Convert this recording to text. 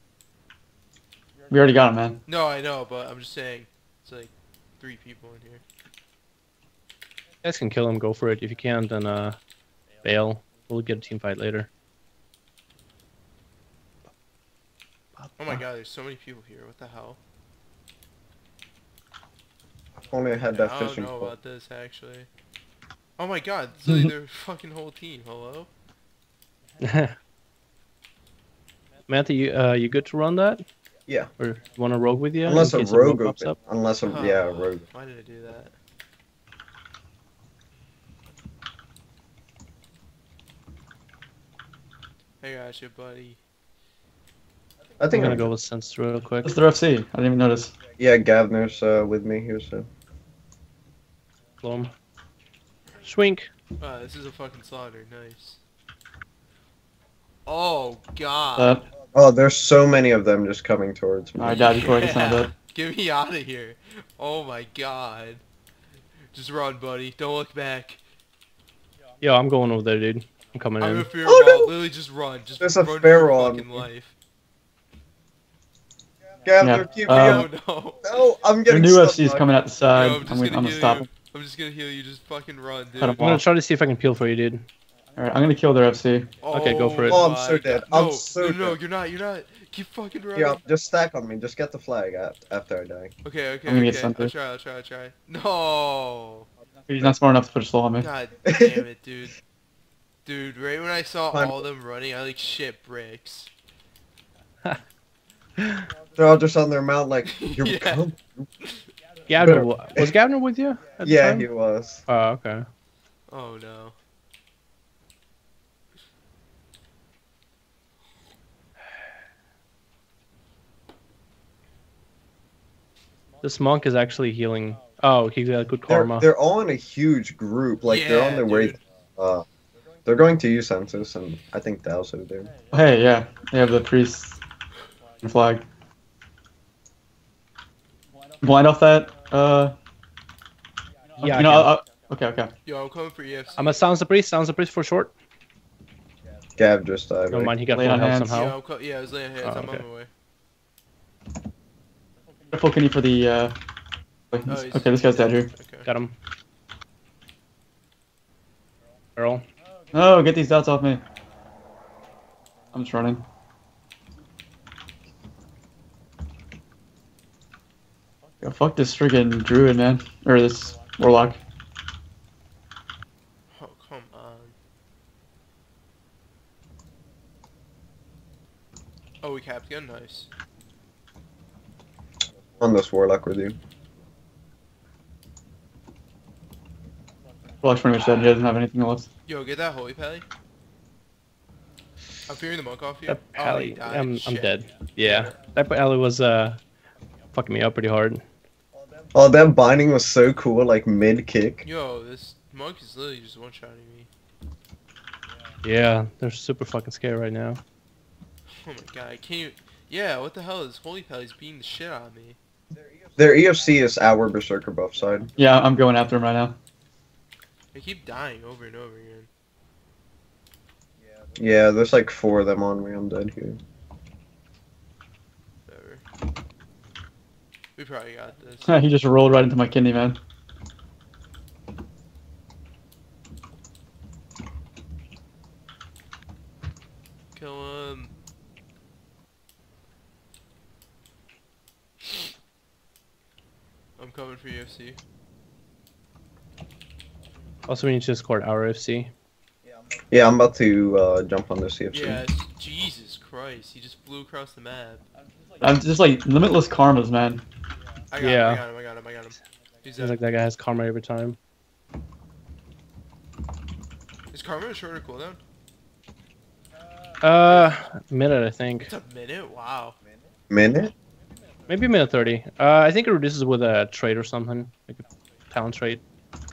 We already got him, man. No, I know, but I'm just saying. It's like three people in here. You guys can kill him. Go for it. If you can't, then uh, bail. We'll get a team fight later. Oh my god, there's so many people here. What the hell? If only had that I don't know pole. about this actually. Oh my god, it's like their fucking whole team. Hello? Matthew, you, uh, you good to run that? Yeah. Or you want a rogue with you? Unless a rogue pops up? Unless a, yeah, a rogue. Why did I do that? I got you, buddy. I think I'm think gonna I'm go with sense real quick. That's their FC. I didn't even notice. Yeah, Gavner's uh, with me here, so. Blow him. Swink. Wow, this is a fucking slaughter. Nice. Oh god. Uh, Oh, there's so many of them just coming towards me. I died before I could sound Yeah. it. Get me out of here. Oh my god. Just run, buddy. Don't look back. Yo, I'm going over there, dude. I'm coming I'm in. a fear Oh, ball. no! Literally just run. Just There's run for your feral on fucking me. life. Gavner, Yeah, keep me um, up. oh no. No, I'm Their getting new stuck FC is coming out the side. Yo, I'm, I'm gonna, I'm gonna gonna stop you. Him. I'm just gonna heal you. Just fucking run, dude. I'm gonna try to see if I can peel for you, dude. Alright, I'm gonna kill their FC. Okay, go for it. Oh, I'm so dead. God. I'm No, so no, no, dead. you're not. You're not. Keep fucking running. Yeah, just stack on me. Just get the flag at, after I die. Okay, okay, I'm gonna get okay. sent I'll try. I'll try. I'll try. No. He's not smart enough to put a slow on me. God damn it, dude. Dude, right when I saw Fine. all them running, I like shit bricks. They're all just on their mount like, here we Yeah. come. Gavner, wa- was Gavner with you? At the Yeah, time? he was. Oh, okay. Oh no. This monk is actually healing. Oh, he's got good They're, karma. they're all in a huge group. Like, they're on Yeah, their way. dude. Uh, they're going to use Sensus, and I think Dow's over there. Hey, yeah. They have the priest flag. Blind off that, uh... Yeah, you know, I I'll, I'll- Okay, okay. Yo, I'm coming for EFC. I'm gonna silence the priest. Silence the priest for short. Gav just died. Never right? mind, he got Lay full on health hands. yeah, somehow. I'm yeah, I was laying hands. Oh, I'm on okay. my way. Careful, Kenny, for the. Uh... Oh, he's- okay, this guy's dead here. Okay. Got him. Earl. No, get these dots off me. I'm just running. Yo, fuck this friggin' druid, man. Or this warlock. Oh, come on. Oh, we capped again. Nice. On this warlock with you. Warlock's pretty much dead. He doesn't have anything else. Yo, get that holy pally. I'm fearing the monk off you. That Oh, pally. died. I'm, I'm dead. Yeah. That pally was uh fucking me up pretty hard. Oh, that binding was so cool, like mid kick. Yo, this monk is literally just one shotting me. Yeah, they're super fucking scared right now. Oh my god, I can't. Even... Yeah, what the hell is holy pally's beating the shit out of me? Their EFC is our berserker buff side. Yeah, I'm going after him right now. I keep dying over and over again. Yeah, there's like four of them on me. I'm dead here. We probably got this. he just rolled right into my kidney, man. Kill him. I'm coming for UFC. Also, we need to discord our FC. Yeah, I'm about to uh, jump on this EFC. Yeah, Jesus Christ, he just flew across the map. I'm just like limitless karmas, man. I got Yeah. him, I got him, I got him, I got him. He's Seems like that guy has karma every time. Is Karma a shorter cooldown? Uh, minute I think. It's a minute? Wow. Minute? Maybe a minute thirty. Uh, I think it reduces with a trade or something, like a talent trade.